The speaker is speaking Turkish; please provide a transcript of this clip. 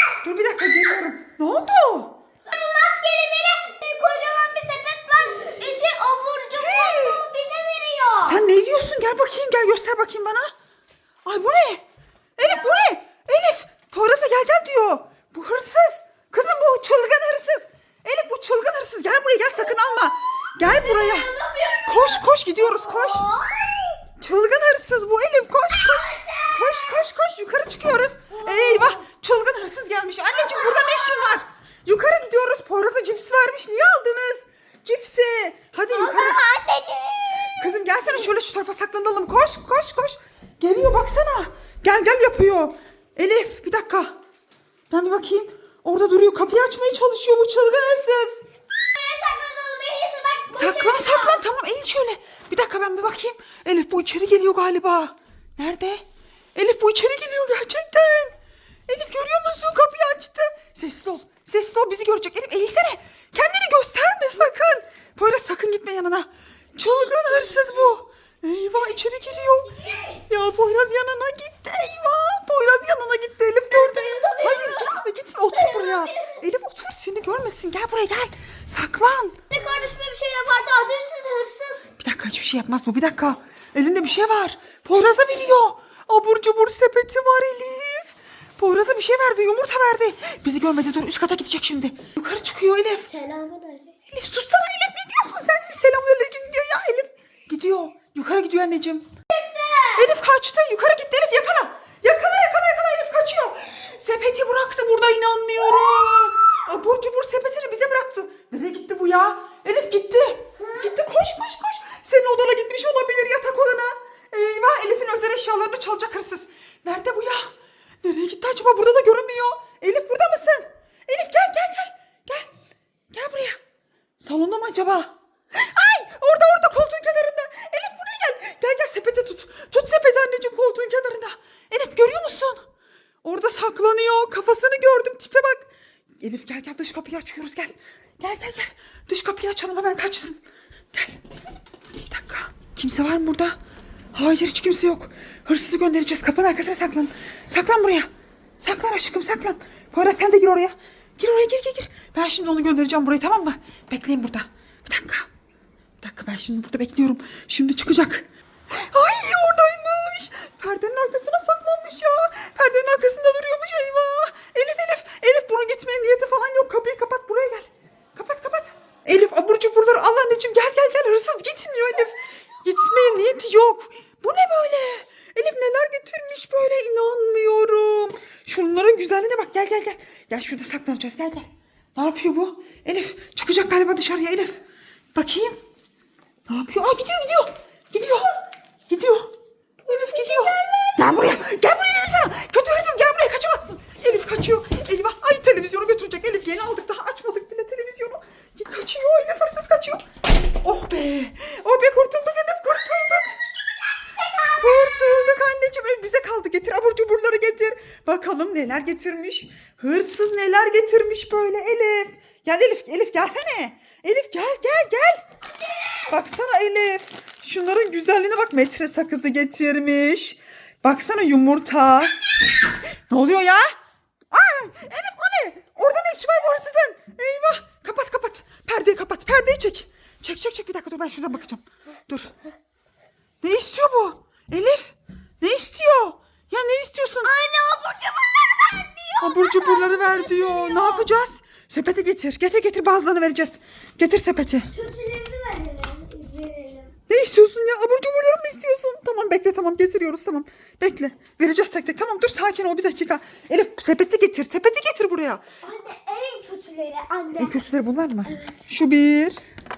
Dur bir dakika geliyorum. Ne oldu? Bu maskeli biri e, kocaman bir sepet var. İçi abur cubur dolu bize veriyor. Sen ne diyorsun? Gel bakayım gel göster bakayım bana. Ay bu ne? Elif bu ne? Elif Poyraz'a gel gel diyor. Bu hırsız. Kızım bu çılgın hırsız. Elif bu çılgın hırsız. Gel buraya gel sakın alma. Gel buraya. Koş koş gidiyoruz koş. Çılgın hırsız bu Elif koş koş. Koş koş koş yukarı çıkıyoruz. Eyvah çılgın hırsız gelmiş. Anneciğim burada ne işin var? Yukarı gidiyoruz. Poyraz'a cips vermiş. Niye aldınız? Cipsi. Hadi yukarı. Anneciğim. Kızım gelsene şöyle şu tarafa saklanalım. Koş koş koş. Geliyor baksana. Gel gel yapıyor. Elif bir dakika. Ben bir bakayım. Orada duruyor. Kapıyı açmaya çalışıyor bu çılgın hırsız. Buraya saklanalım. Elisa bak. bu Saklan içeri saklan tamam eğil şöyle. Bir dakika ben bir bakayım. Elif bu içeri geliyor galiba. Nerede? Elif bu içeri geliyor gerçekten. Elif görüyor musun kapıyı açtı. Sessiz ol. Sessiz ol bizi görecek. Elif eğilsene. Kendini gösterme sakın. Poyraz sakın gitme yanına. Çılgın hırsız bu. Eyvah içeri giriyor. Ya Poyraz yanına gitti. Eyvah. Poyraz yanına gitti. Elif gördü. Hayır gitme gitme otur buraya. Elif otur seni görmesin. Gel buraya gel. Saklan. Ne kardeşime bir şey yaparsa adı üstünde hırsız. Bir dakika hiçbir şey yapmaz bu bir dakika. Elinde bir şey var. Poyraz'a veriyor. Abur cubur sepeti var Elif. Poyraz'a bir şey verdi yumurta verdi. Bizi görmedi dur üst kata gidecek şimdi. Yukarı çıkıyor Elif. Selamun aleyküm. Elif sussana Elif ne diyorsun sen? Selamünaleyküm diyor ya Elif. Gidiyor. Yukarı gidiyor anneciğim. Elif kaçtı. Yukarı gitti Elif yakala. Yakala yakala yakala Elif kaçıyor. Sepeti bıraktı burada inanmıyorum. Abur cubur sepetini bize bıraktı. Nereye gitti bu ya? Elif gitti. Gitti koş koş koş. Senin odana gitmiş olabilir yatak odana. Eyvah Elif'in özel eşyalarını çalacak hırsız. Nerede bu ya? Nereye gitti acaba? Burada da görünmüyor. Elif burada mısın? Elif gel gel gel. Gel. Gel buraya. Salonda mı acaba? Ay orada orada koltuğun kenarında. Elif buraya gel. Gel gel sepeti tut. Tut sepeti anneciğim koltuğun kenarında. Elif görüyor musun? Orada saklanıyor. Kafasını gördüm. Tipe bak. Elif gel gel dış kapıyı açıyoruz gel. Gel gel gel. Dış kapıyı açalım hemen kaçsın. Gel. Bir dakika. Kimse var mı burada? Hayır hiç kimse yok. Hırsızı göndereceğiz. Kapının arkasına saklan. Saklan buraya. Saklan aşkım saklan. Poyraz sen de gir oraya. Gir oraya gir gir gir. Ben şimdi onu göndereceğim buraya tamam mı? Bekleyin burada. Bir dakika. Bir dakika ben şimdi burada bekliyorum. Şimdi çıkacak. Ay oradaymış. Perdenin arkasına saklanmış ya. Perdenin arkasında duruyormuş eyvah. Elif bunun gitmeye niyeti falan yok. Kapıyı kapat buraya gel. Kapat kapat. Elif abur cuburları al anneciğim gel gel gel. Hırsız gitmiyor Elif. Gitmeye niyeti yok. Bu ne böyle? Elif neler getirmiş böyle inanmıyorum. Şunların güzelliğine bak gel gel gel. Gel şurada saklanacağız gel gel. Ne yapıyor bu? Elif çıkacak galiba dışarıya Elif. Bakayım. Ne yapıyor? Aa gidiyor gidiyor. Gidiyor. Gidiyor. Elif gidiyor. Gel buraya. Gel buraya dedim sana. Kötü hırsız gel buraya kaçamazsın. Elif kaçıyor. Eyvah. Ay televizyonu götürecek. Elif yeni aldık daha açmadık bile televizyonu. Kaçıyor. Elif hırsız kaçıyor. Oh be. Oh be kurtulduk Elif kurtulduk. Kurtulduk anneciğim. Bize kaldı. Getir abur cuburları getir. Bakalım neler getirmiş. Hırsız neler getirmiş böyle Elif. Gel Elif. Elif gelsene. Elif gel gel gel. Baksana Elif. Şunların güzelliğine bak. Metre sakızı getirmiş. Baksana yumurta. Ne oluyor ya? Aa, Elif o ne? Orada ne işi var bu hırsızın? Eyvah. Kapat kapat. Perdeyi kapat. Perdeyi çek. Çek çek çek. Bir dakika dur ben şuradan bakacağım. Dur. Ne istiyor bu? Elif. Ne istiyor? Ya ne istiyorsun? Anne ver diyor. Abur cuburları ver diyor. Ne yapacağız? Sepeti getir. Getir getir bazılarını vereceğiz. Getir sepeti. Kötülerini verelim. Verelim. Ne istiyorsun ya? Abur cuburları mı istiyorsun? Tamam bekle tamam getiriyoruz tamam. Bekle. Vereceğiz tek tek. Tamam dur sakin ol bir dakika. Elif sepeti getir. Sepeti getir buraya. Anne en kötüleri anne. En kötüleri bunlar mı? Şu bir.